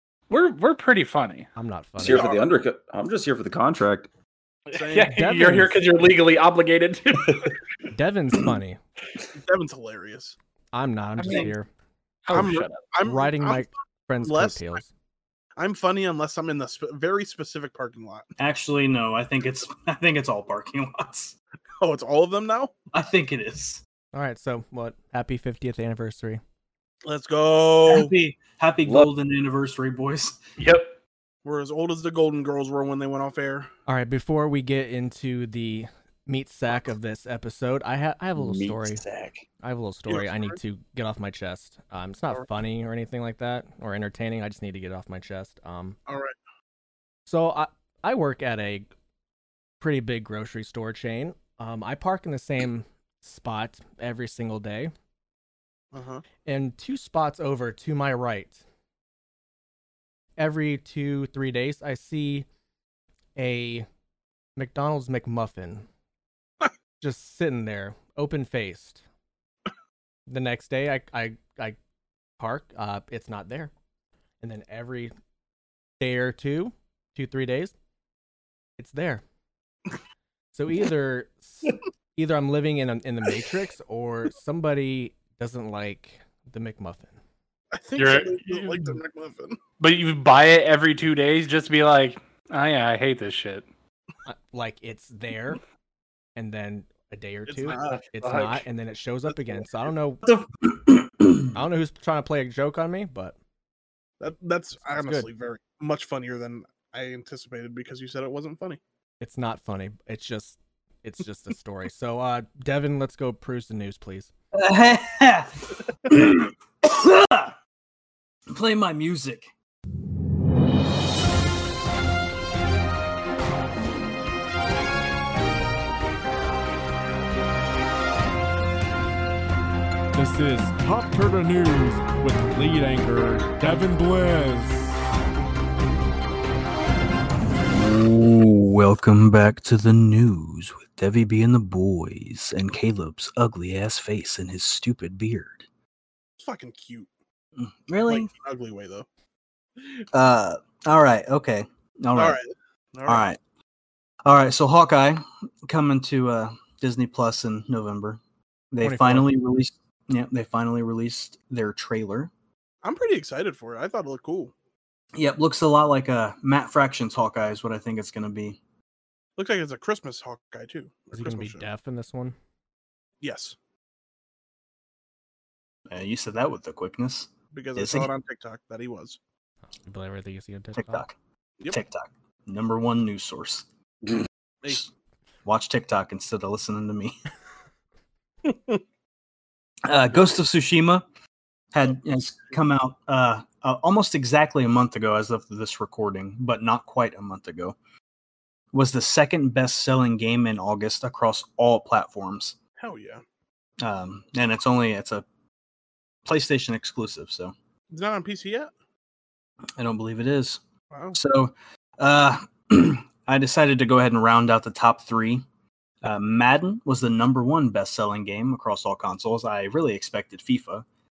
we're we're pretty funny. I'm not I'm funny. just here for the undercut. I'm just here for the contract. Same. Yeah, you're here Devin's- because you're legally obligated to. Devin's funny. Devin's hilarious. I'm not. I'm I just mean, here Oh, I'm- shut up. I'm riding I'm, my friend's less- coattails. I'm funny unless I'm in the sp- very specific parking lot. Actually, no. I think it's I think it's all parking lots. Oh, it's all of them now. I think it is. All right, so what? Happy 50th anniversary. Let's go. Happy happy Love- golden anniversary, boys. Yep. We're as old as the Golden Girls were when they went off air. All right, before we get into the meat sack of this episode, I have I have a little Meat story. sack. I have a little You have a story I need to get off my chest. Um, it's not All right. funny or anything like that or entertaining. I just need to get it off my chest. Um, All right. so I I work at a pretty big grocery store chain. Um, I park in the same spot every single day. Uh huh. and two spots over to my right every two three days i see a mcdonald's mcmuffin just sitting there open faced the next day i i, I park uh, it's not there and then every day or two two three days it's there so either either i'm living in a, in the matrix or somebody doesn't like the McMuffin. I think You're- somebody doesn't like the McMuffin. But you buy it every two days just to be like, oh yeah, I hate this shit. Uh, Like it's there, and then a day or It's Uh, two, not. it's Fuck. not, and then it shows up again. So I don't know. What the I don't know who's trying to play a joke on me, but That that's good. honestly very much funnier than I anticipated because you said it wasn't funny. it's not funny. It's just, it's just a story. So, uh, Devin, let's go peruse the news, please. Play my music. This is Pop Turtle News with lead anchor Devin Bliss. Welcome back to the news with Debbie B and the boys and Caleb's ugly ass face and his stupid beard. Mm, It's fucking cute. Like, Really? in an ugly way though. Uh, all right. Okay. All right. All All right. All right. So Hawkeye coming to uh, Disney Plus in November. They 24th. finally released. Yeah, they finally released their trailer. I'm pretty excited for it. I thought it looked cool. Yep, looks a lot like uh, Matt Fraction's Hawkeye is what I think it's going to be. Looks like it's a Christmas Hawkeye too. or Is he gonna Christmas be show. deaf in this one? Yes, Uh, you said that with the quickness. because Is I saw he? it on TikTok that he was. You believe everything you see on TikTok? TikTok. Yep. TikTok. Number one news source. Hey, Watch TikTok instead of listening to me. uh, Ghost of Tsushima had has come out uh, uh, almost exactly a month ago as of this recording, but not quite a month ago. Was the second best selling game in August across all platforms. hell yeah! Um, and it's only it's a PlayStation exclusive, so It's not on PC yet. I don't believe it is. Wow. So, uh, I decided to go ahead and round out the top three. Uh, Madden was the number one best-selling game across all consoles. I really expected FIFA,